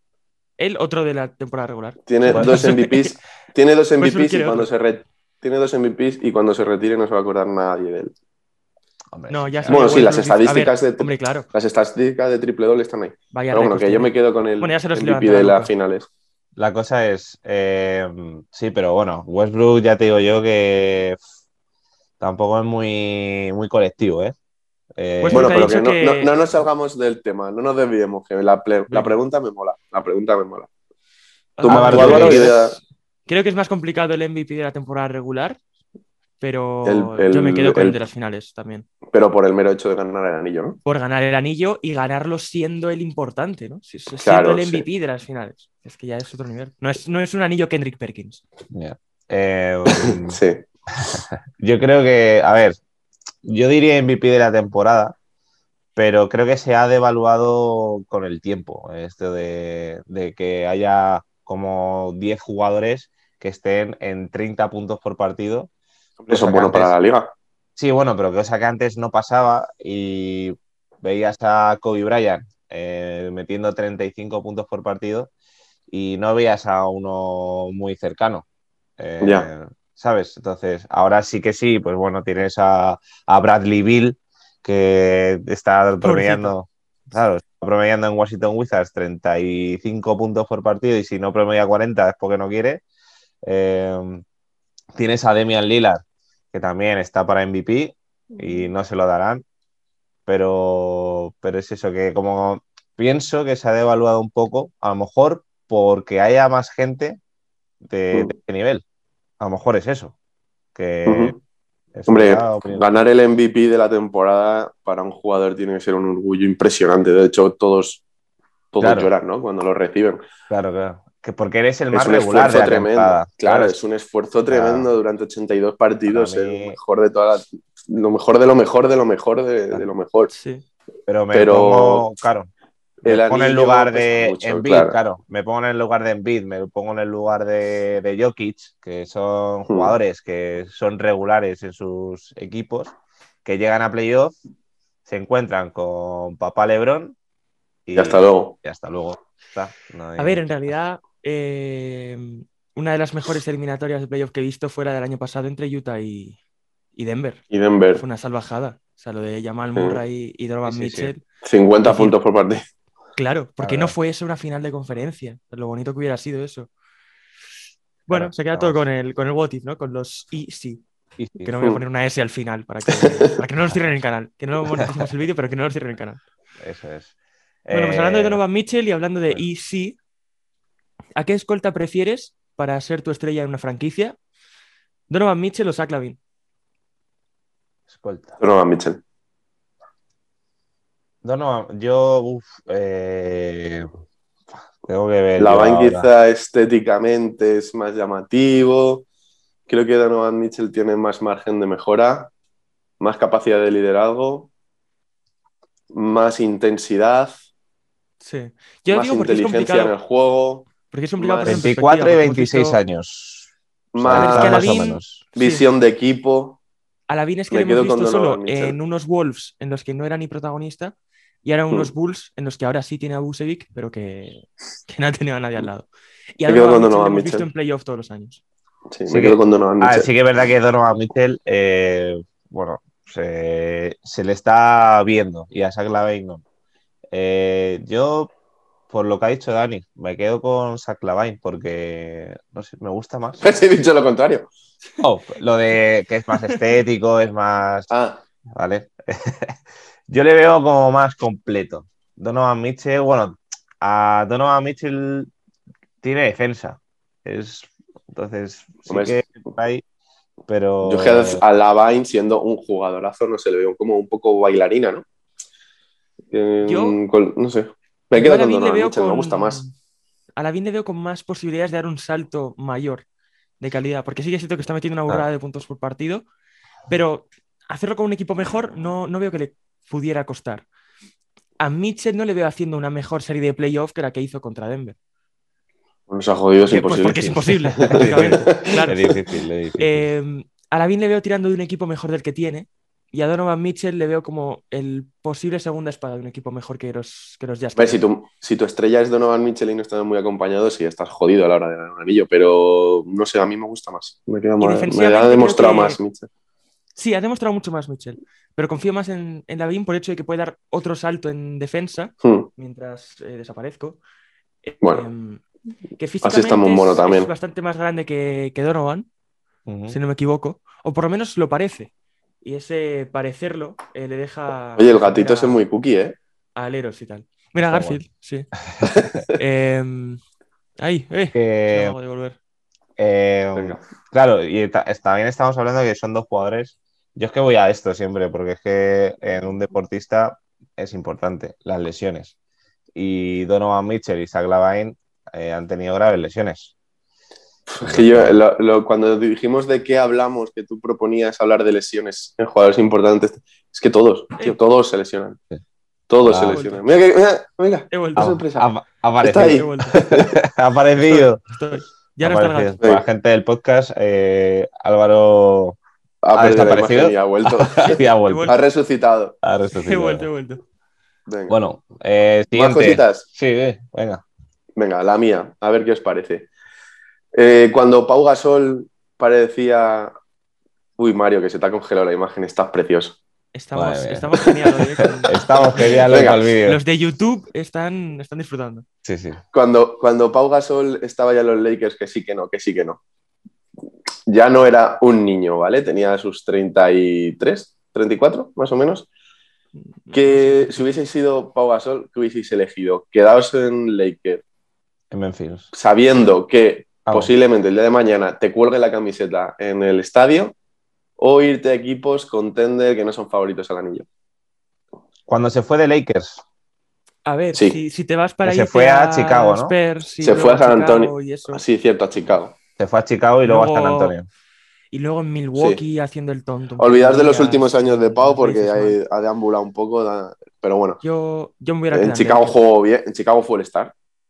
Él, otro de la temporada regular. Pues Tiene Bueno. dos Pues MVPs, tiene dos Westbrook MVPs y quiere cuando otro. se re- tiene dos MVPs y cuando se retire no se va a acordar nadie de él. Hombre, No, ya claro. Bueno, sí, Westbrook las dice- estadísticas a ver, de- Hombre, claro. Las estadísticas de triple doble están ahí. Vaya Pero bueno, que récords yo tiene. me quedo con el Bueno, ya se los MVP levantará de las Luka. finales. La cosa es, eh, sí, pero bueno, Westbrook ya te digo yo que pff, tampoco es muy, muy colectivo, ¿eh? Eh, Westbrook Bueno, ha pero dicho que no, que- Mm. no- no nos salgamos del tema, no nos desviemos, que la, ple- la pregunta me mola, la pregunta me mola. Tú, Ah, tú, vale, Álvaro, vale. y ya- Creo que es más complicado el MVP de la temporada regular, pero El- el- yo me quedo con el, el- de las finales también. pero por el mero hecho de ganar el anillo, ¿no? Por ganar el anillo y ganarlo siendo el importante, ¿no? Si- si- Siendo Claro, el sí. MVP de las finales. Es que ya es otro nivel. No es, no es un anillo Kendrick Perkins. ya. Eh, Mm. Sí. yo creo que, a ver, yo diría MVP de la temporada, pero creo que se ha devaluado con el tiempo, esto de, de que haya como 10 jugadores que estén en 30 puntos por partido. Eso es bueno Sacantes. para la liga. Sí, bueno, pero cosa que antes no pasaba y veías a Kobe Bryant eh, metiendo 35 puntos por partido y no veías a uno muy cercano. Eh, Ya. ¿Sabes? Entonces, ahora sí que sí, pues bueno, tienes a, a Bradley Bill que está promediando, claro, está promediando en Washington Wizards 35 puntos por partido y si no promedia 40 es porque no quiere. Eh, tienes a Demian Lillard que también está para MVP y no se lo darán. pero, pero es eso, que como pienso que se ha devaluado un poco, a lo mejor porque haya más gente de, Mm. de este nivel. A lo mejor es eso. Que Ujú. es Hombre, una opinión. ganar el MVP de la temporada para un jugador tiene que ser un orgullo impresionante. De hecho, todos, todos Claro. lloran, ¿no? Cuando lo reciben. Claro, claro. Que porque eres el más es un regular de esfuerzo la tremendo. temporada. Claro, es un esfuerzo tremendo durante 82 partidos, Para ser mí- lo mejor de toda la- lo mejor de lo mejor de lo mejor de, de lo mejor. Sí. Pero me pero pongo, claro, me el pongo en el anillo lugar pesa de mucho, Embiid, claro. claro. me pongo en el lugar de Embiid, me pongo en el lugar de, de Jokic, que Hmm. son jugadores que son regulares en sus equipos, que llegan a playoff, se encuentran con papá Lebron y, Y hasta luego. y hasta luego. Está, no hay- A ver, en realidad, eh, una de las mejores eliminatorias de playoff que he visto fue la del año pasado entre Utah y, y Denver. Y Denver, Fue una salvajada. O sea, lo de Jamal Sí. Murray y Donovan Sí, sí, sí. Mitchell. 50 puntos por partido. Claro, porque Claro. no fue eso una final de conferencia. Lo bonito que hubiera sido eso. Bueno, Claro, se queda no, todo sí. con el, con el what if, ¿no? Con los y sí. Y sí. Que no voy a Mm. poner una S al final para que, para que no nos cierren el canal. Que no moneticemos el vídeo, pero que no nos cierren el canal. Eso es. Bueno, pues hablando Eh, de Donovan Mitchell y hablando de bueno. y sí, ¿a qué escolta prefieres para ser tu estrella en una franquicia? ¿Donovan Mitchell o Zach Lavin? escolta. Donovan Mitchell. Donovan, yo uf, eh, tengo que ver. La yo Van ahora. quizá estéticamente es más llamativo. Creo que Donovan Mitchell tiene más margen de mejora, más capacidad de liderazgo, más intensidad, Sí. Yo más digo porque es inteligencia en el complicado. juego, Porque es complicado más- poner 24 en y perspectiva, porque hemos 26 visto- años. O sea, más es que está más o Alavín- menos. Sí. visión de equipo. A Lavin es que Me le hemos quedo con visto Donovan solo Mitchell. en unos Wolves en los que no era ni protagonista y ahora Hmm. unos Bulls en los que ahora sí tiene a Busevic, pero que, que no ha tenido a nadie al lado. Y a Me quedo con Donovan Mitchell le Donovan hemos visto Mitchell. en playoff todos los años. Sí, Sí me que- quedo con Donovan Ah, Mitchell. sí que es verdad que Donovan Mitchell, eh, bueno, se, se le está viendo y a Zach Lavine no. Eh, yo, por lo que ha dicho Dani, me quedo con Zach Lavine porque, no sé, me gusta más. He dicho lo contrario. Oh, lo de que es más estético, es más... Ah, ¿vale? Yo le veo como más completo. Donovan Mitchell, bueno, a Donovan Mitchell tiene defensa. Es, entonces, sí Hombre, que hay, pero... yo que a Lavine siendo un jugadorazo, no se le veo como un poco bailarina, ¿no? Eh, Yo- con- no sé. Me Yo quedo a con Lavin le Donovan veo Mitchell, me con- gusta más. A Lavin le veo con más posibilidades de dar un salto mayor de calidad, porque sí que es cierto que está metiendo una burrada de puntos por partido, pero hacerlo con un equipo mejor no, no veo que le pudiera costar. A Mitchell no le veo haciendo una mejor serie de playoff que la que hizo contra Denver. Nos ha jodido, es Que- pues imposible. porque es imposible, prácticamente. Claro. Es difícil, es difícil. Eh, a Lavin le veo tirando de un equipo mejor del que tiene y a Donovan Mitchell le veo como el posible segunda espada de un equipo mejor que los, que los Jazz. A ver, si tu, si tu estrella es Donovan Mitchell y no estás muy acompañado, sí, estás jodido a la hora de ganar un anillo, pero no sé, a mí me gusta más. Me, queda más- me defensivamente ha creo demostrado que- más Mitchell. Sí, ha demostrado mucho más Mitchell, pero confío más en, en Lavin por el hecho de que puede dar otro salto en defensa Hmm, mientras eh, desaparezco. Eh, Bueno. em, que físicamente está muy mono es- también. es bastante más grande que, que Donovan, Ujú. si no me equivoco, o por lo menos lo parece. Y ese parecerlo eh, le deja. Oye, el gatito a- ese es muy cookie, ¿eh? Aleros y tal. Mira, Está Garfield, sí. Em, ahí, eh. se me Que, acaba de volver. eh, Venga. claro, y ta- es- también estamos hablando que son dos jugadores. Yo es que voy a esto siempre, porque es que en un deportista es importante las lesiones. Y Donovan Mitchell y Zach Lavine eh, han tenido graves lesiones. Es que yo, lo- lo- cuando dijimos de qué hablamos, que tú proponías hablar de lesiones en jugadores importantes, es que todos, Eh. tío, todos se lesionan. Sí. Todos Ah. se lesionan. Mira, que- mira, mira. He vuelto. Ah, Ha- sorpresa. ha- ha aparecido. Está ahí. He vuelto. Ha aparecido. Estoy. Ya no está el Aparecido. gato. Para la gente del podcast, eh, Álvaro Ha ¿Ha perdido la desaparecido? imagen y ha vuelto. y ha vuelto. vuelto. ha resucitado. Ha resucitado. He vuelto, he vuelto. Venga. Bueno, eh, Más siguiente. cositas. Sí, eh, venga. Venga, la mía, a ver qué os parece. Eh, cuando Pau Gasol parecía. Uy, Mario, que se te ha congelado la imagen, estás precioso. Estamos, Madre mía. estamos genial hoy, eh, con- Estamos geniales Venga, para el vídeo. Los de YouTube están, están disfrutando. Sí, sí. Cuando, cuando Pau Gasol estaba ya en los Lakers, que sí, que no, que sí, que no. Ya no era un niño, ¿vale? Tenía sus 33, 34, más o menos. Que si hubieseis sido Pau Gasol, ¿qué hubieseis elegido? Quedaos en Lakers, en Pues Memphis. sabiendo que Ah, posiblemente el día de mañana te cuelgue la camiseta en el estadio o irte a equipos contender que no son favoritos al anillo. Cuando se fue de Lakers, A ver, Sí. si, si te vas para Que se irte fue a Chicago, ¿no? Spurs y Se luego fue a San Chicago Antonio. Y, eso. Sí, cierto, a Chicago. se fue a Chicago y luego, a San Luego- Antonio. y luego en Milwaukee haciendo el tonto. Olvidaos de los Días, últimos años de Pau porque veces más. ahí ha deambulado un poco, da- pero bueno. Yo, yo me hubiera En quedado Chicago Lakers. jugó bien, en Chicago fue el star,